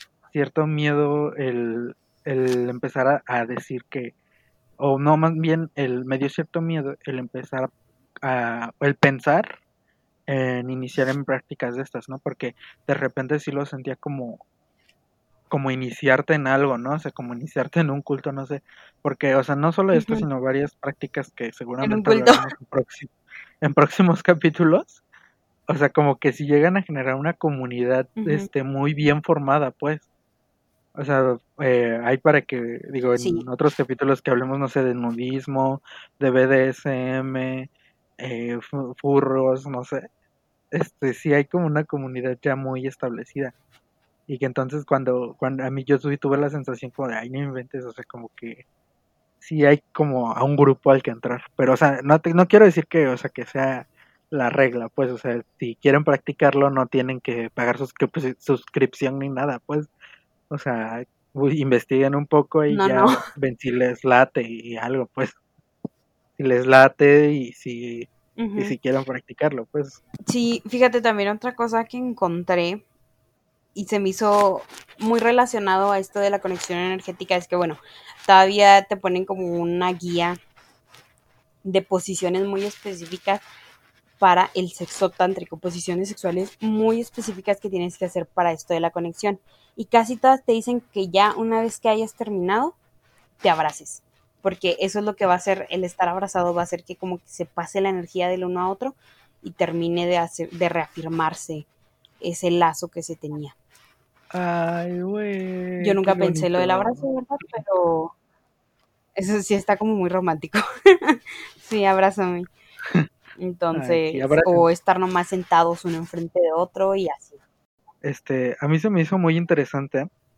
cierto miedo el, el empezar a, decir que, o no, más bien el, me dio cierto miedo el empezar a, el pensar en iniciar en prácticas de estas, ¿no? Porque de repente sí lo sentía como, como iniciarte en algo, ¿no? O sea, como iniciarte en un culto, no sé, porque, o sea, no solo esto, sino varias prácticas que seguramente en, en próximos capítulos, o sea, como que si llegan a generar una comunidad este, muy bien formada, pues. O sea, eh, hay para que, digo, en otros capítulos que hablemos, no sé, de nudismo, de BDSM, eh, furros, no sé. Este, sí hay como una comunidad ya muy establecida. Y que entonces cuando, cuando a mí yo tuve la sensación como de, ay, no inventes, o sea, como que sí hay como a un grupo al que entrar. Pero, o sea, no, te, no quiero decir que, o sea, que sea la regla, pues, o sea, si quieren practicarlo no tienen que pagar suscripción ni nada, pues, o sea, investiguen un poco y ya ven si les late y algo, pues, si les late y si, y si quieren practicarlo, pues. Sí, fíjate también otra cosa que encontré y se me hizo muy relacionado a esto de la conexión energética es que, bueno, todavía te ponen como una guía de posiciones muy específicas para el sexo tántrico, posiciones sexuales muy específicas que tienes que hacer para esto de la conexión. Y casi todas te dicen que ya una vez que hayas terminado, te abraces, porque eso es lo que va a hacer el estar abrazado, va a hacer que como que se pase la energía del uno a otro y termine de, hacer, de reafirmarse ese lazo que se tenía. Ay, güey. Yo nunca pensé lo del abrazo, ¿verdad? Pero eso sí está como muy romántico. sí, abrázame. Entonces, o estar nomás sentados uno enfrente de otro y así. Este, a mí se me hizo muy interesante